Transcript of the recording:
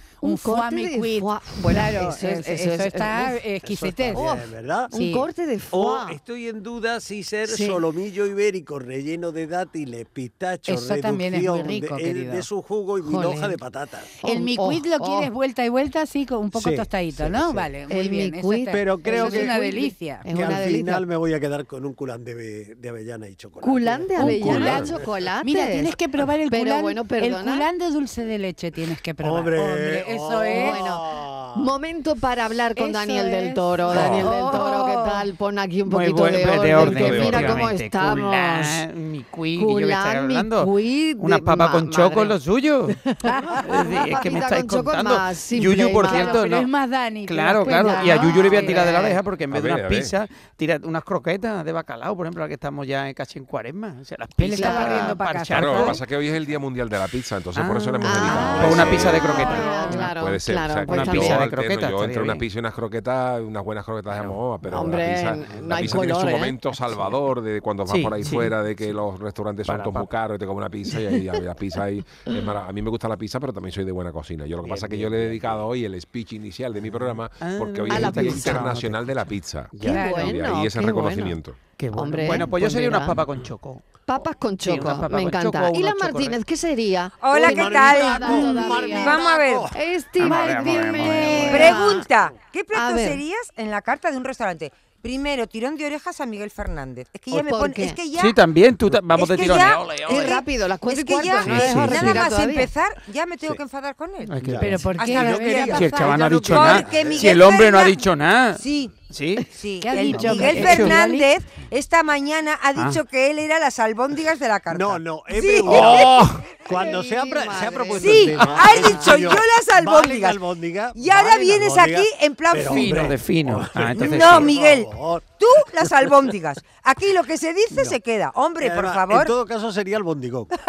Un foie corte de micuit. foie. Bueno, Claro, eso, eso es- eso es- está Eso uf, está exquisitez. bien, ¿verdad? Un Sí. corte de O foie. estoy en duda si ser Sí. solomillo ibérico relleno de dátiles, pistachos, Eso también es muy reducción rico, de, querido. de su jugo y Jolín. mil hoja de patatas. Oh, El micuit lo oh, quieres oh. vuelta y vuelta, así, con un poco Sí, tostadito, sí, ¿no? sí. Vale, muy El bien. eso micuit. está- Pero creo eso que- es una delicia. Es que una al delicia. final me voy a quedar con un culán de, be- de avellana y chocolate. Culán de Un avellana culán. de chocolate. Mira, tienes que probar el Pero culán. bueno, el perdona. culán de dulce de leche tienes que probar. Hombre, eso oh. es. Momento para hablar con Eso Daniel del es. Toro. Oh. Daniel del Toro, ¿qué tal? Pon aquí un Muy poquito buen- de, orden, que orden, mira cómo efectivamente. estamos. Culán, mi cuí, que yo voy a estar Culán, mi hablando. cuí de- Una papa ma- con choco madre. es lo suyo. es Una decir, es que me papita estáis con choco contando. más simple y Yuyu, por más- Claro, cierto, pero no. es más Dani. ¿te Claro, das claro. cuenta? Y a Yuyu le voy a Ah, tirar de la mira. oreja porque en A vez ver, de a unas ver. pizzas, tira unas croquetas de bacalao, por ejemplo, ahora que estamos ya en- casi en cuaresma. O sea, las Él pizzas está para- barriendo para para casa. Claro, charlar. lo que pasa es que hoy es el Día Mundial de la Pizza, entonces por eso le hemos Ah, dedicado. o una Sí. pizza de Ah, croqueta. claro, Puede ser. claro, o sea, que pues yo también. Una pizza de alterno, croqueta Yo estaría entre una bien. pizza y unas croquetas, unas buenas croquetas de amor, pero Hombre, la pizza, no la hay pizza tiene su color, ¿eh? momento salvador de cuando vas Sí, por ahí sí, fuera, de que sí. los restaurantes son Para, todos muy pa- caros y te comes una pizza y ahí, la pizza ahí. es mara- a mí me gusta la pizza, pero también soy de buena cocina. Yo lo que Bien, pasa es que bien, yo le he bien, dedicado hoy el speech inicial de mi programa Ah, porque hoy a es la el Día pizza. Internacional de la Pizza. Qué Claro. bueno. Y ese qué reconocimiento. Qué bueno. Hombre, bueno, pues yo pues sería mira. unas papas con choco. bueno. Papas con Sí, choco, unas papas me con encanta. choco, ¿Y la unos chocorretes. Martínez qué sería? Hola, Uy, ¿qué tal? marmita todavía. Vamos a ver. Estima, Vamos, vamos, vamos, bienvenida. Pregunta, ¿qué A plato ver. serías en la carta de un restaurante? Primero, tirón de orejas a Miguel Fernández. Es que ya ¿Por me pone, qué? es que ya Sí, también. Tú ta- vamos es de que tirones. ya- ole, es ole. Qué rápido, las cuatro es y que cuarto. ya Sí, sí, Dejo de sí. nada respirar más todavía. empezar, ya me tengo que enfadar con él. Ay, qué Pero vergüenza. ¿por Hasta qué? la Lo bebé verás ha Si el pasado. chaval no ha dicho Porque nada. Miguel Si el hombre no ha Fernández- dicho nada. Sí, Sí. sí. ¿Qué ha el dicho? Miguel ¿Qué ha dicho? Fernández esta mañana ha Ah. dicho que él era las albóndigas de la carta. No, no, he Sí. preguntado. Cuando se ha, Ay, pro- se ha madre. propuesto Sí, el tema. has he dicho, yo las ¿valen albóndigas. albóndigas? Y ahora ¿Valen vienes albóndigas? aquí en plan Pero, Fino, hombre, de fino. Ah, entonces No, sí. Miguel, Por favor. tú las albóndigas. Aquí lo que se dice se queda. Hombre, por Además, Eh, En favor. todo caso sería albóndigón.